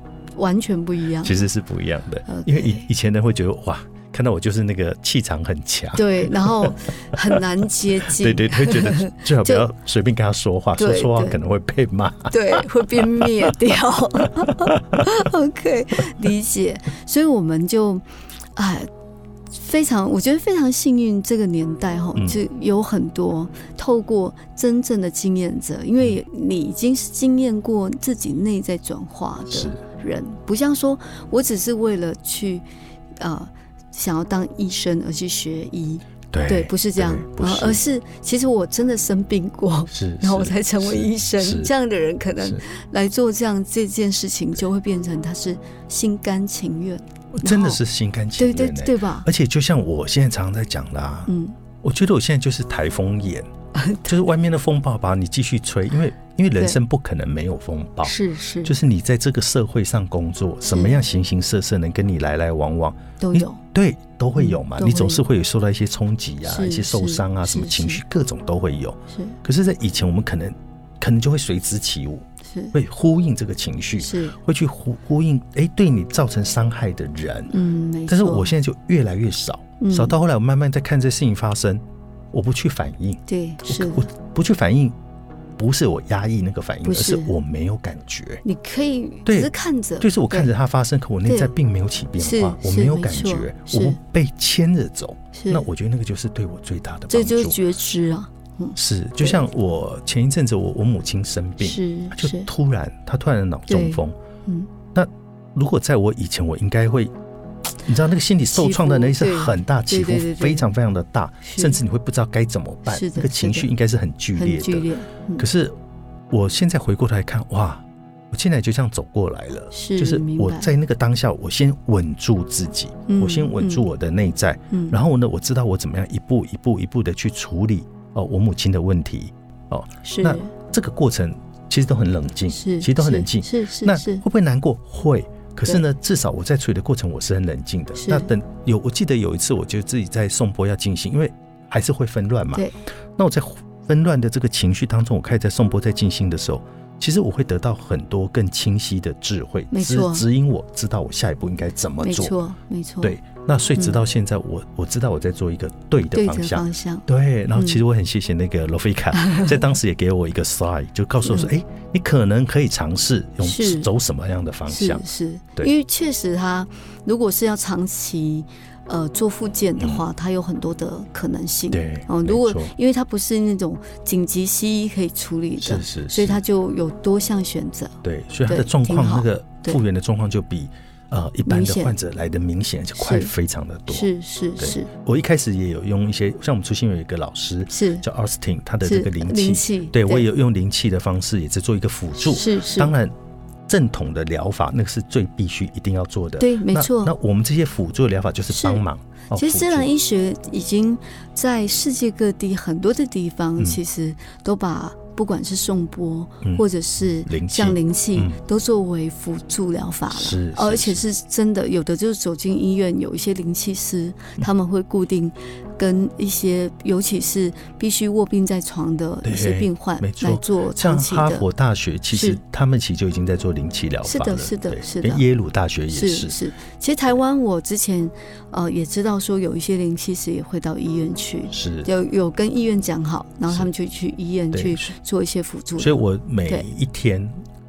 完全不一 样的，其实是不一样的。啊 OK 因为以以前人会觉得哇，看到我就是那个气场很强，对，然后很难接近， 对对，会觉得 最好不就要随便跟他说话，说对错话对可能会被骂。 对，会被灭掉。OK，理解。所以我们就，哎，非常，我觉得非常幸运，这个年代哈嗯，就有很多透过真正的经验者，因为嗯你已经是经验过自己内在转化是的人，不像说我只是为了去，呃。想要当医生而去学医，哎对对，不是这样，不啊是，而是其实我真的生病过，是，然后我是才成为是医生是。这样的人可能是来做这样这件事情，就会变成他是心甘情愿，真的后是心甘情对愿对欸对吧？而且就像我现在常常在讲的啊，嗯， 我觉得我现在就是台风眼，就是外面的风暴把你继续吹，因为因为人生不可能没有风暴，是是，就是你在这个社会上工作，什么样形形色色能跟你来来往往，嗯都你有，对，都会有嘛嗯，都会你总是会有受到一些冲击啊，是一些受伤啊，是什么情绪是各种都会有。是可是，在以前我们可能可能就会随之起舞，是会呼应这个情绪，是，会去呼呼应哎对你造成伤害的人。嗯，没错。但是我现在就越来越少，嗯少到后来我慢慢在看这事情发生，我不去反应，对我是的我不去反应，不是我压抑那个反应，不而是是我没有感觉。你可以对只是看着，就是我看着它发生，可我内在并没有起变化，是我没有是感觉没，我错不是被牵着走。是那我觉得那个就是对我最大的这帮就是助。觉知啊，是，就像我前一阵子我我母亲生病，是，她就是突然她突然脑中风。嗯，如果在我以前，我应该会，你知道那个心理受创的那起伏是很大对起伏对对对，非常非常的大，是甚至你会不知道该怎么办是的，那个情是绪的应该是很剧很烈剧的。烈，嗯可是我现在回过头来看，哇，我现在就这样走过来了。是就是明我白在那个当下，我先稳住自己，嗯我先稳住我的内在，嗯，然后后呢，我知道我怎么样一步一步一步的去处理哦我母亲的问题。是那这个过程其实都很冷静，是，其实都很是冷静。是是那是会不会难过？会。可是呢，至少我在处理的过程我是很冷静的。是那等有，我记得有一次，我就自己在送波要进行，因为还是会纷乱嘛。对。那我在纷乱的这个情绪当中，我开始在送波在进行的时候，其实我会得到很多更清晰的智慧，没指错指引我知道我下一步应该怎么没做。错没错，对，那所以直嗯到现在我，我、知道我在做一个对的对方着向。方向，对，然后嗯其实我很谢谢那个罗菲 卡，在当时也给我一个 sign，就告诉我说，哎、你可能可以尝试嗯是用走什么样的方是向。是，对因为确实他如果是要长期呃做复健的话，它有很多的可能嗯性。对哦，没如果错因为它不是那种紧急西医可以处理的是，是，所是以它就有多项选择。对，所以他对的状挺况好那个对复原的状况就比呃一般明的显患者来的明显，而且快是非常的多。是是对是我一开始也有用一些，像我们初心有一个老师是叫 Austin，他的是这个灵灵气，气，对我也有用灵气的方式也在做一个辅助。是是，当然，正统的疗法那个是最必须一定要做的。对，没那错那。我们这些辅助的疗法就是是帮忙。哦其辅实自然助医学已经在世界各地很多的地方，嗯其实都把不管是颂钵、嗯或者是灵气像灵气，嗯都作为辅助疗法了。是是哦而且是是真的，有的就是走进医院，有一些灵气师，嗯他们会固定跟一些，尤其是必须卧病在床的一些对病患没错来做像长期哈的。佛大学，其实是他们其实就已经在做灵气疗法是的了是的对是连的耶鲁大学也是是，是，其实台湾我之前呃也知道说有一些灵气师也会到医院去，是有有跟医院讲好，然后是他们就去医院对去是做一些辅助。所以我每对一天，